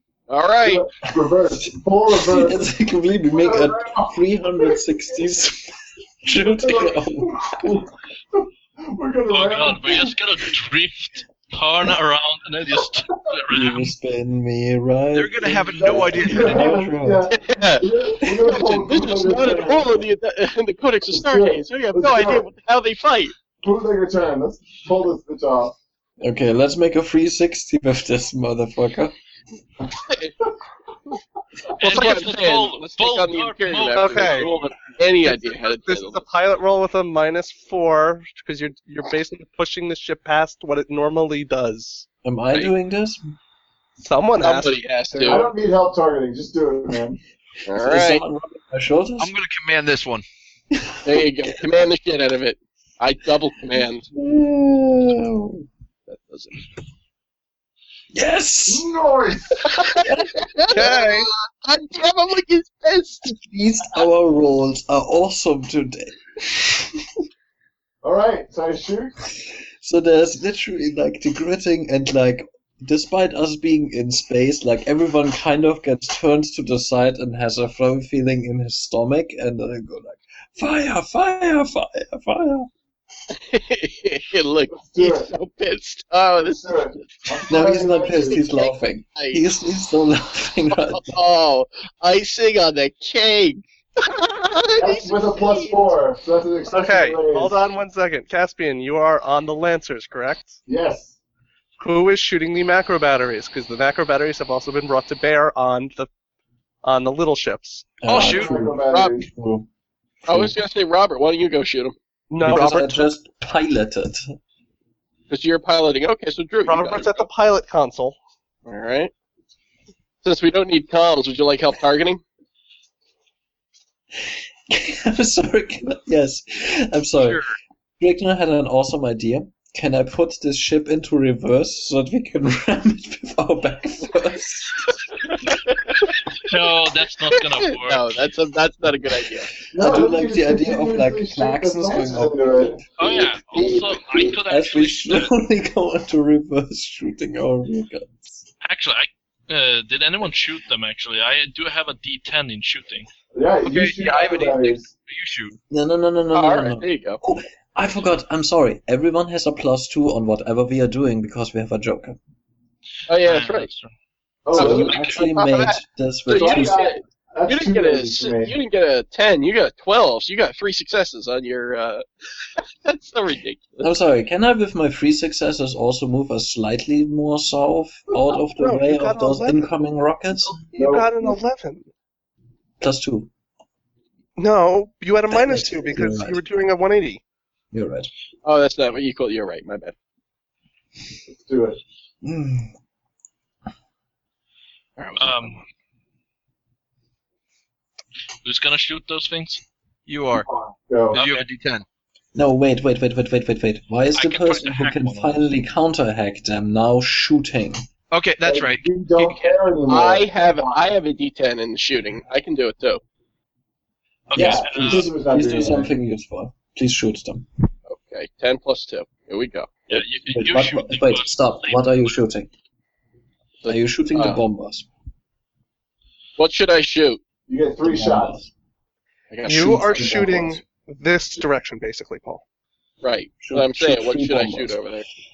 All right. Reverse. Full reverse. it's completely make a 360 shooting arm. We're going to Oh run God, we're just gonna drift, turn around, and then just You spin me right. They're gonna have no idea. How to do it. Yeah. Yeah. We're gonna pull- Oh, This is not a rule in the, in the Codex of Stargaze. We have no idea what- how they fight. Bootlegger turn. Let's pull this bitch off. Okay, let's make a 360 with this motherfucker. That's And what if I'm the saying. ball- Let's ball take on the dart Imperium mo- after Okay. this. We don't have any idea how to This is handle a pilot roll with a minus four because you're you're basically pushing the ship past what it normally does. Am I Right. doing this? Someone this. asked. Somebody has I to. don't need help targeting. Just do it, man. All Is right. someone rubbing my shoulders? I'm gonna command this one. There you go. Command the shit out of it. I double command. That does it. Yes! Nice. Okay. God damn, I'm like his best. These our rolls are awesome today. All right, so I shoot. So there's literally like the gritting and like despite us being in space, like everyone kind of gets turned to the side and has a throw feeling in his stomach and then they go like fire, fire, fire, fire. Look, Let's do he's it. so pissed. Oh, this Let's do it. No, he's not pissed, he's Like, laughing. I- He's he's still laughing right now. Oh, icing on the cake. That's with a plus four, so that's an excessive Okay, raise. hold on one second. Caspian, you are on the Lancers, correct? Yes. Who is shooting the macro batteries? Because the macro batteries have also been brought to bear on the on the little ships. Oh, I'll shoot. Micro batteries. True. I was gonna say, Robert, why don't you go shoot him? No, because I Robert. just piloted. Because you're piloting. Okay, so Drew, you got Robert's it. at the pilot console. All right. Since we don't need comms, would you like help targeting? I'm sorry. Can I, yes, I'm sorry. Sure. Ragnar had an awesome idea. Can I put this ship into reverse so that we can ram it with our back first? No, that's not gonna work. no, that's a, that's not a good idea. No, I do you like can the idea of continuously like shoot the Klaxons going lances up into it. Oh yeah. Also, I could as we actually slowly go into reverse, shooting our rear guns. actually. I, uh, did anyone shoot them? Actually, I do have a D10 in shooting. Yeah, you Okay, shoot yeah, I have an micro batteries. You shoot. No, no, no, no, no, All no, right, no, no. there you go. I forgot. I'm sorry. Everyone has a plus two on whatever we are doing because we have a joker. Oh yeah, that's Uh, right. So Oh, you that's- actually on top of made that- this So with you I two. didn't, got get, that's you two didn't get a raises si- for me. you didn't get a ten. You got a twelve. So you got three successes on your. Uh, that's so ridiculous. I'm sorry. Can I, with my three successes, also move us slightly more south, out of the Oh, No, way you got of those eleven. incoming rockets? You No. got an 11. Plus two. No, you had a That minus makes- two because you're you were right. doing a 180. You're right. Oh, that's not what you call. You're right. My bad. Let's do it. Mm. Um, who's gonna shoot those things? You are. Go. Did you have a D10? No, wait, wait, wait, wait, wait, wait, wait. Why is I the can try person to who hack can one of them. finally counter-hack them now shooting? Okay, that's Like, right. You don't care anymore. I have I have a D10 in shooting. I can do it too. Okay, Yeah, uh, This please, was not please do doing something useful. Please shoot them. Okay, ten plus two. Here we go. yeah, you, you Wait, you what, shoot the wait first stop. thing. What are you shooting? The- Are you shooting the uh, bombers? What should I shoot? You get three The shots. bombers. I gotta You shoot are the shooting bombers. this direction, basically, Paul. Right. Shoot- What I'm saying, shoot what three should I bombers. shoot over there?